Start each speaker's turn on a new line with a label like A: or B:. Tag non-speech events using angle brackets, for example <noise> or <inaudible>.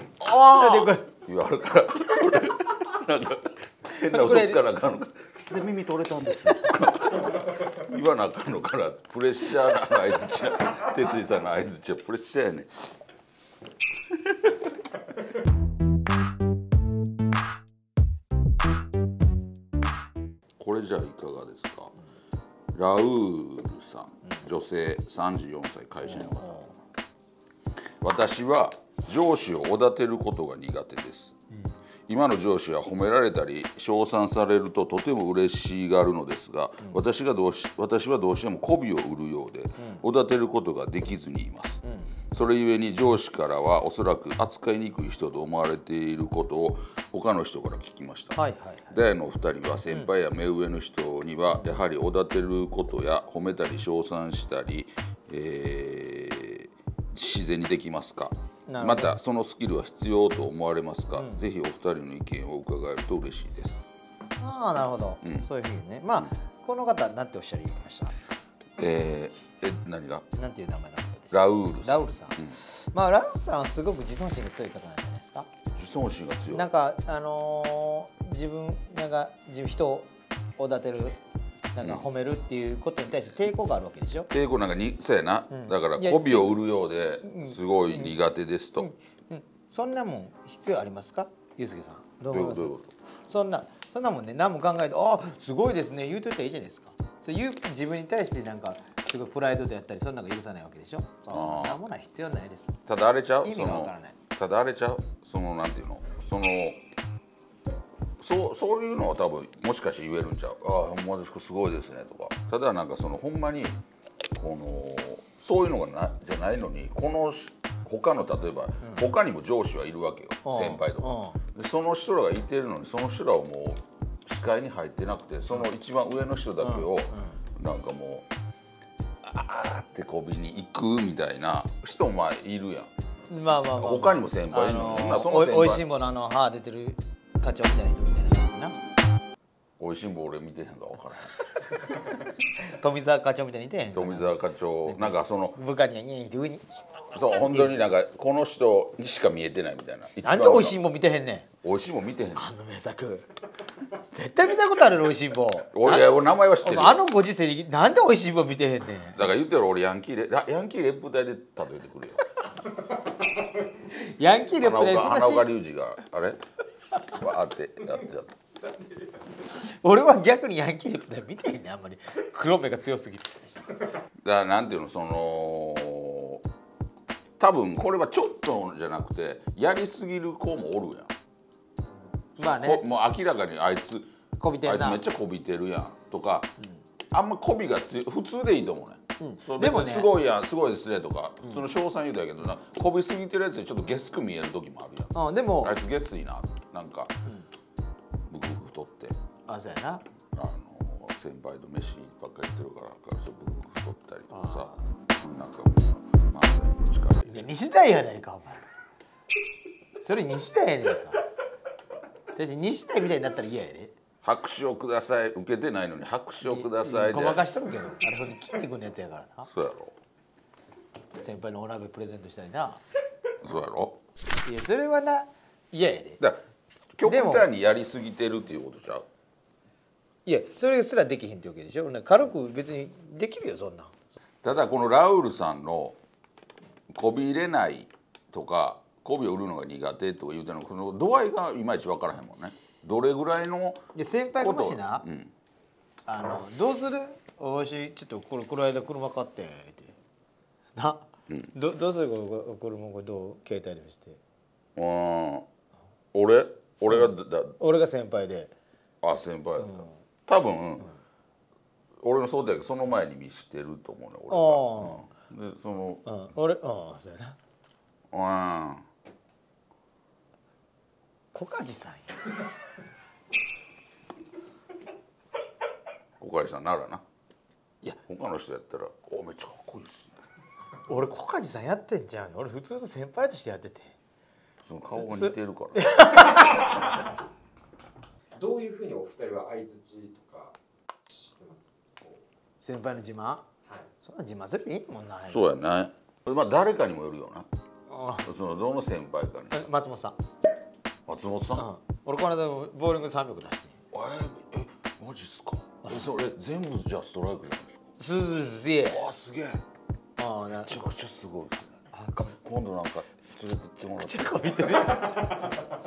A: あ
B: でこれ
A: って言われるから俺なんか変な嘘つかなあかんのか。で耳取れたんです。言わなあかんのからプレッシャーな相づちや。哲司さんの相づちはプレッシャーやね。んこれじゃあいかがですか？ラウールさん女性34歳会社員の方。私は上司をおだてることが苦手です、今の上司は褒められたり称賛されるととても嬉しがるのですが、私がどうし私はどうしても媚びを売るようで、おだてることができずにいます、それゆえに上司からはおそらく扱いにくい人と思われていることを他の人から聞きました、
B: はいはいはい。
A: ダイヤのお二人は先輩や目上の人にはやはりおだてることや褒めたり称賛したり、えー自然にできますか？またそのスキルは必要と思われますか、ぜひお二人の意見を伺えると嬉しいです？
B: ああなるほど、
A: うん。
B: そういうふうにね。まあこの方なんておっしゃりました？
A: えーえ何が？
B: なんていう名前の方でした？
A: ラウールさん。
B: ラウルさん、まあラウルさんはすごく自尊心が強い方なんじゃないですか？
A: 自尊心が強い。
B: なんかあのー自分なんか自分人をおだてるなんか褒めるっていうことに対して抵抗があるわけでしょ、
A: 英語なんかにそうやな、
B: ん。
A: だから媚びを売るようですごい苦手ですと、
B: うん、そんなもん必要ありますか？ゆうすけさん。どう思います？そんなそんなもんね何も考えて「あすごいですね」言うといたらいいじゃないですか。そういう自分に対してなんかすごいプライドであったりそんなのが許さないわけでしょ？そんなものは必要ないです。
A: ただあれちゃう？
B: 意味がわからない。
A: そのただあれちゃう？そのなんていうの？そのそうそういうのは多分もしかして言えるんちゃう？ああほんまですすごいですねとか。ただなんかそのほんまにこのそういうのがなじゃないのにこのし他の例えば、他にも上司はいるわけよ、
B: うん。
A: 先輩とか、でその人らがいてるのにその人らをもう視界に入ってなくてその一番上の人だけを、なんかもうあーってこびに行くみたいな人もまあいるやん。
B: まあまあまあ、まあ、
A: 他にも先輩いるのに。ほんならその
B: お
A: 先輩
B: おいしいものあの歯出てる課長みたいな人みたいなやつな。
A: おいしんぼ俺見てへんか分からへ <laughs>
B: 富澤課長みたいにいてへん
A: ん富澤課長なんかその
B: 部下にはニーって上に。
A: そう本当になんかこの人にしか見えてないみたいな。
B: なんでおいしい
A: ん
B: もん見てへんねん。
A: おいしいもん見てへん
B: あの名作。絶対見たことあるよおいしい棒
A: 俺俺名前は知ってるよ。
B: あのご時世になんでおいしい棒見てへんねん。
A: だから言ってる俺ヤンキーレラヤンキーレップ隊で例えてくれよ。<laughs>
B: ヤンキーレップでそんなし
A: 花岡隆二があれ？わーってやってた。
B: 俺は逆にヤンキーで見てへんねんあんまり。黒目が強すぎて。
A: だからなんていうのその多分これはちょっとじゃなくてやりすぎる子もおるやん。
B: まあね。
A: こもう明らかにあいつ
B: こびてんな。
A: あいつめっちゃこびてるやん。とか、あんまこびが強い普通でいいと思うね、
B: うん。でもね。
A: すごいやんすごいですねとか、その称賛言うたけどなこびすぎてるやつにちょっとゲスく見える時もあるやん。
B: うんでも
A: あいつゲスいななんか、ブクブク太って。
B: あそうやな。
A: あの先輩と飯ばっかり行ってるからそうブクブク太ったりとかさ。なんかもう漫才の力入れ
B: いや西田やないかお前。それ西田やねんか。私西田みたいになったら嫌やで。
A: 拍手をください。受けてないのに拍手をくださいで。
B: ごまかしとるけど。あれそれ筋肉のやつやからな。
A: そうやろ。
B: 先輩のお鍋プレゼントしたりな。
A: そうやろ。
B: いやそれはな嫌やで。
A: だから極端にやりすぎてるっていうことちゃう？
B: いやそれすらできへんってわけでしょ？軽く別にできるよそんなん。
A: ただこのラウールさんのこびれないとか媚びを売るのが苦手とか言うてるのこの度合いがいまいち分からへんもんね。どれぐらいの
B: いや先輩がもしな、
A: うん、
B: あのどうする？おしちょっとこれこの間車買ってって。な、どどうする？これ車これどう？携帯で見せて。
A: うん俺？俺がだ、だ
B: 俺が先輩で。
A: あ先輩やった、多分、俺の想定やけどその前に見してると思うね俺が、うん。でその
B: うん。俺うんそうやな。
A: うん。
B: 小梶さんや。<laughs>
A: 小海さんならな。い
B: や。
A: 他の人やったら「おめっちゃかっこいいですね。
B: 俺小梶さんやってんじゃん俺普通の先輩としてやってて」
A: その顔が似てるから。<laughs>
C: どういうふうにお二人は相づちとかしてます？こ
B: 先輩の自慢？
C: うはい。
B: そんな自慢するいいもんな。
A: そうやね。まあ誰かにもよるよな。
B: あ
A: そのどの先輩かに
B: 松本さん、
A: 松本さん、
B: うん、俺この間ボーリング300出して。
A: えーえマジっすか？えそれ全部じゃあストライクじゃないですか？
B: すすげえ。
A: わあすげえ。め
B: ああな
A: ちゃくちゃすごいですね。今度なんか連れてってもらって。連